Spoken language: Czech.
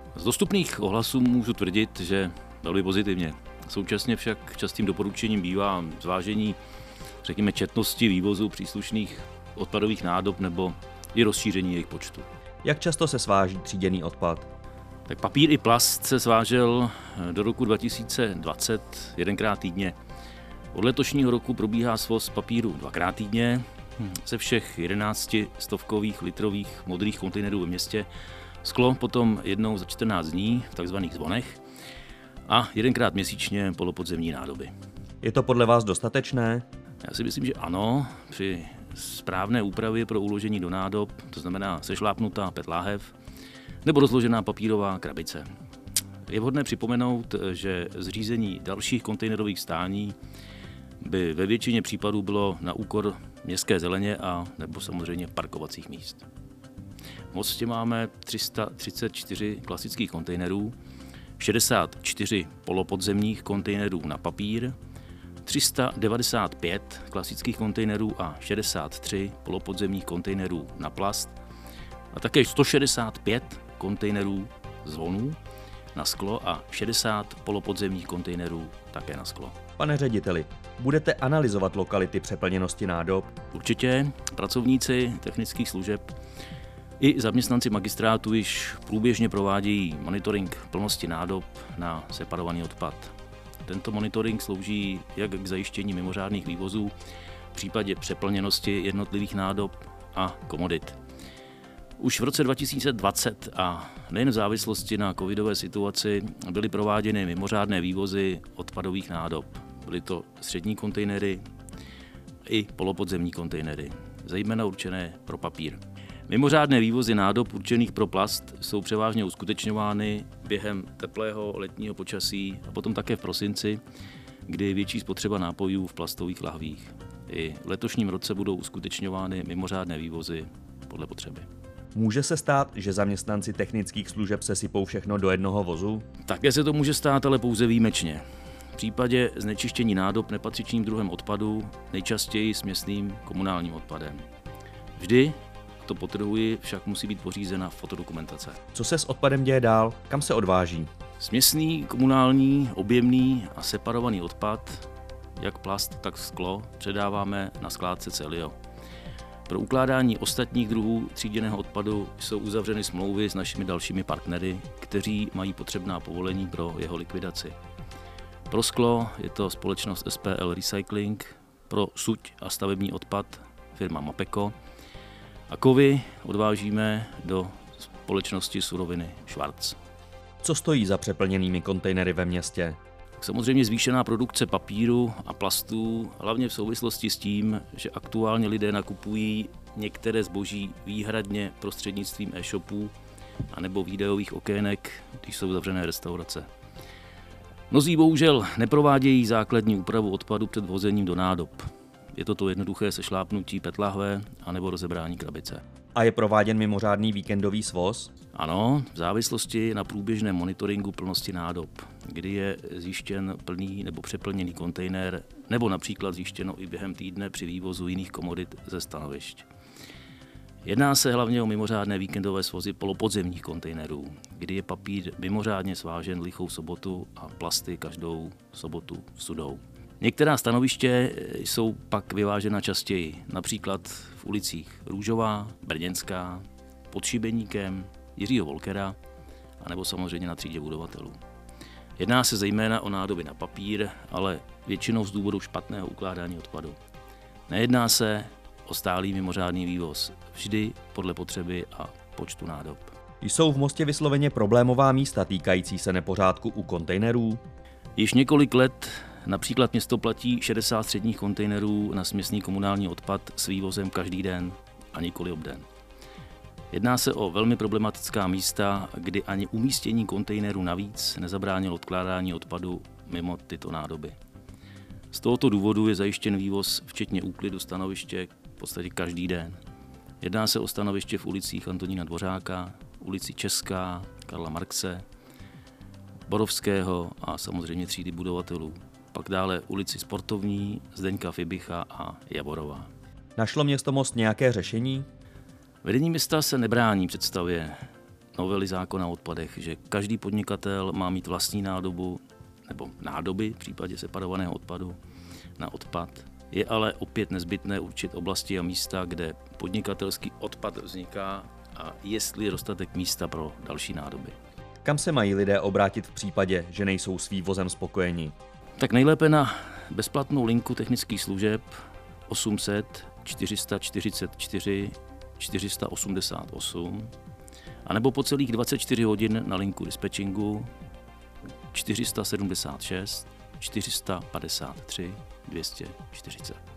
Z dostupných ohlasů můžu tvrdit, že velmi pozitivně. Současně však častým doporučením bývá zvážení, řekněme, četnosti vývozu příslušných odpadových nádob nebo i rozšíření jejich počtu. Jak často se sváží tříděný odpad? Tak papír i plast se svážel do roku 2020 jedenkrát týdně. Od letošního roku probíhá svoz papíru dvakrát týdně. Ze všech 11 stovkových litrových modrých kontejnerů ve městě sklo potom jednou za 14 dní v takzvaných zvonech a jedenkrát měsíčně polopodzemní nádoby. Je to podle vás dostatečné? Já si myslím, že ano. Při správné úpravě pro uložení do nádob, to znamená sešlápnutá PET láhev nebo rozložená papírová krabice. Je vhodné připomenout, že zřízení dalších kontejnerových stání by ve většině případů bylo na úkor městské zeleně a nebo samozřejmě parkovacích míst. V Mostě máme 334 klasických kontejnerů, 64 polopodzemních kontejnerů na papír, 395 klasických kontejnerů a 63 polopodzemních kontejnerů na plast a také 165 kontejnerů zvonů na sklo a 60 polopodzemních kontejnerů také na sklo. Pane řediteli, budete analyzovat lokality přeplněnosti nádob? Určitě. Pracovníci technických služeb i zaměstnanci magistrátu již průběžně provádějí monitoring plnosti nádob na separovaný odpad. Tento monitoring slouží jak k zajištění mimořádných vývozů v případě přeplněnosti jednotlivých nádob a komodit. Už v roce 2020 a nejen v závislosti na covidové situaci byly prováděny mimořádné vývozy odpadových nádob. Byly to střední kontejnery i polopodzemní kontejnery, zejména určené pro papír. Mimořádné vývozy nádob určených pro plast jsou převážně uskutečňovány během teplého letního počasí a potom také v prosinci, kdy je větší spotřeba nápojů v plastových lahvích. I v letošním roce budou uskutečňovány mimořádné vývozy podle potřeby. Může se stát, že zaměstnanci technických služeb se sypou všechno do jednoho vozu? Také se to může stát, ale pouze výjimečně. V případě znečištění nádob nepatřičným druhem odpadu, nejčastěji směsným komunálním odpadem. Vždy, to potrhuji, však musí být pořízena fotodokumentace. Co se s odpadem děje dál? Kam se odváží? Směsný, komunální, objemný a separovaný odpad, jak plast, tak sklo, předáváme na skládce Celio. Pro ukládání ostatních druhů tříděného odpadu jsou uzavřeny smlouvy s našimi dalšími partnery, kteří mají potřebná povolení pro jeho likvidaci. Pro sklo je to společnost SPL Recycling, pro suť a stavební odpad firma Mapeco a kovy odvážíme do společnosti suroviny Schwarz. Co stojí za přeplněnými kontejnery ve městě? Samozřejmě zvýšená produkce papíru a plastů, hlavně v souvislosti s tím, že aktuálně lidé nakupují některé zboží výhradně prostřednictvím e-shopů anebo videových okének, když jsou zavřené restaurace. Mnozí bohužel neprovádějí základní úpravu odpadu před vozením do nádob. Je to to jednoduché sešlápnutí petlahve anebo rozebrání krabice. A je prováděn mimořádný víkendový svoz? Ano, v závislosti na průběžném monitoringu plnosti nádob, kdy je zjištěn plný nebo přeplněný kontejner, nebo například zjištěno i během týdne při vývozu jiných komodit ze stanovišť. Jedná se hlavně o mimořádné víkendové svozy polopodzemních kontejnerů, kdy je papír mimořádně svážen lichou sobotu a plasty každou sobotu v sudou. Některá stanoviště jsou pak vyvážena častěji, například v ulicích Růžová, Brněnská, pod Šibeníkem, Jiřího Volkera, anebo samozřejmě na třídě budovatelů. Jedná se zejména o nádoby na papír, ale většinou z důvodu špatného ukládání odpadu. Nejedná se o stálý mimořádný vývoz, vždy podle potřeby a počtu nádob. Jsou v Mostě vysloveně problémová místa týkající se nepořádku u kontejnerů? Již několik let například město platí 60 středních kontejnerů na směsný komunální odpad s vývozem každý den a nikoli obden. Jedná se o velmi problematická místa, kdy ani umístění kontejnerů navíc nezabránilo odkládání odpadu mimo tyto nádoby. Z tohoto důvodu je zajištěn vývoz včetně úklidu stanoviště v podstatě každý den. Jedná se o stanoviště v ulicích Antonína Dvořáka, ulici Česká, Karla Marxe, Borovského a samozřejmě třídy budovatelů. Pak dále ulici Sportovní, Zdeňka Fibicha a Javorova. Našlo město Most nějaké řešení? Vedení města se nebrání představě novely zákona o odpadech, že každý podnikatel má mít vlastní nádobu nebo nádoby v případě separovaného odpadu na odpad. Je ale opět nezbytné určit oblasti a místa, kde podnikatelský odpad vzniká a jestli je dostatek místa pro další nádoby. Kam se mají lidé obrátit v případě, že nejsou s vývozem spokojeni? Tak nejlépe na bezplatnou linku technických služeb 800 444 488 anebo po celých 24 hodin na linku dispatchingu 476 453 240.